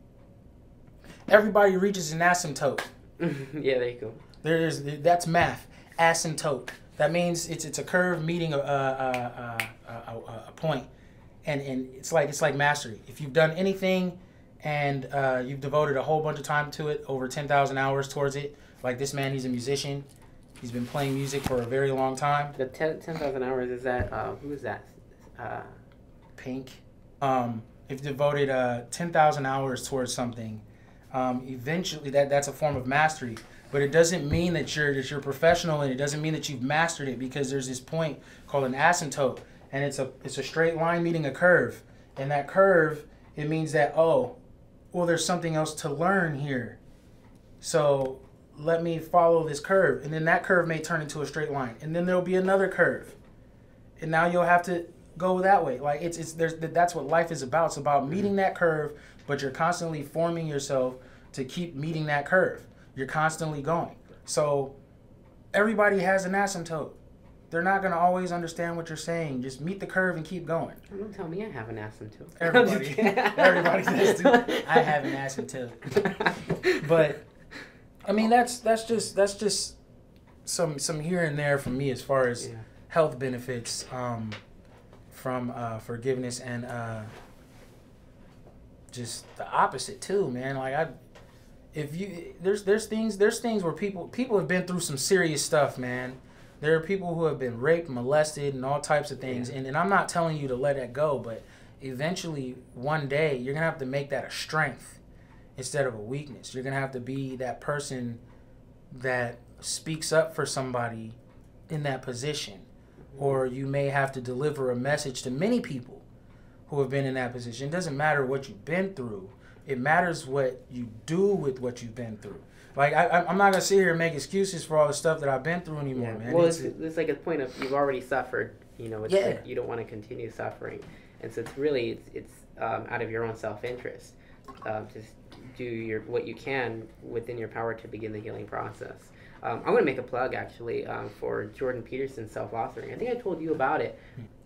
everybody reaches an asymptote. yeah, there you go. There's that's math asymptote. That means it's it's a curve meeting a a, a, a, a point, and and it's like it's like mastery. If you've done anything, and uh, you've devoted a whole bunch of time to it, over ten thousand hours towards it. Like this man, he's a musician. He's been playing music for a very long time. The 10,000 hours is that uh, who is that? Uh, Pink. Um, if devoted uh, ten thousand hours towards something, um, eventually that that's a form of mastery. But it doesn't mean that you're that you're professional, and it doesn't mean that you've mastered it because there's this point called an asymptote, and it's a it's a straight line meeting a curve, and that curve it means that oh, well there's something else to learn here, so let me follow this curve, and then that curve may turn into a straight line, and then there'll be another curve, and now you'll have to go that way. Like it's it's there's that's what life is about. It's about meeting that curve, but you're constantly forming yourself to keep meeting that curve. You're constantly going. So everybody has an asymptote. They're not gonna always understand what you're saying. Just meet the curve and keep going. don't tell me I have an asymptote. Everybody, everybody does too. I have an asymptote. but I mean, that's that's just that's just some some here and there for me as far as yeah. health benefits. Um, from uh, forgiveness and uh, just the opposite too, man. Like I, if you there's there's things there's things where people people have been through some serious stuff, man. There are people who have been raped, molested, and all types of things. Yeah. And and I'm not telling you to let it go, but eventually one day you're gonna have to make that a strength instead of a weakness. You're gonna have to be that person that speaks up for somebody in that position or you may have to deliver a message to many people who have been in that position. It doesn't matter what you've been through. It matters what you do with what you've been through. Like I, am not gonna sit here and make excuses for all the stuff that I've been through anymore, yeah. man. Well, it's, it's, it's, like a point of you've already suffered. You know, it's yeah. like you don't want to continue suffering, and so it's really it's, it's um, out of your own self interest. Um, just do your what you can within your power to begin the healing process. Um, I'm going to make a plug actually um, for Jordan Peterson's self authoring. I think I told you about it.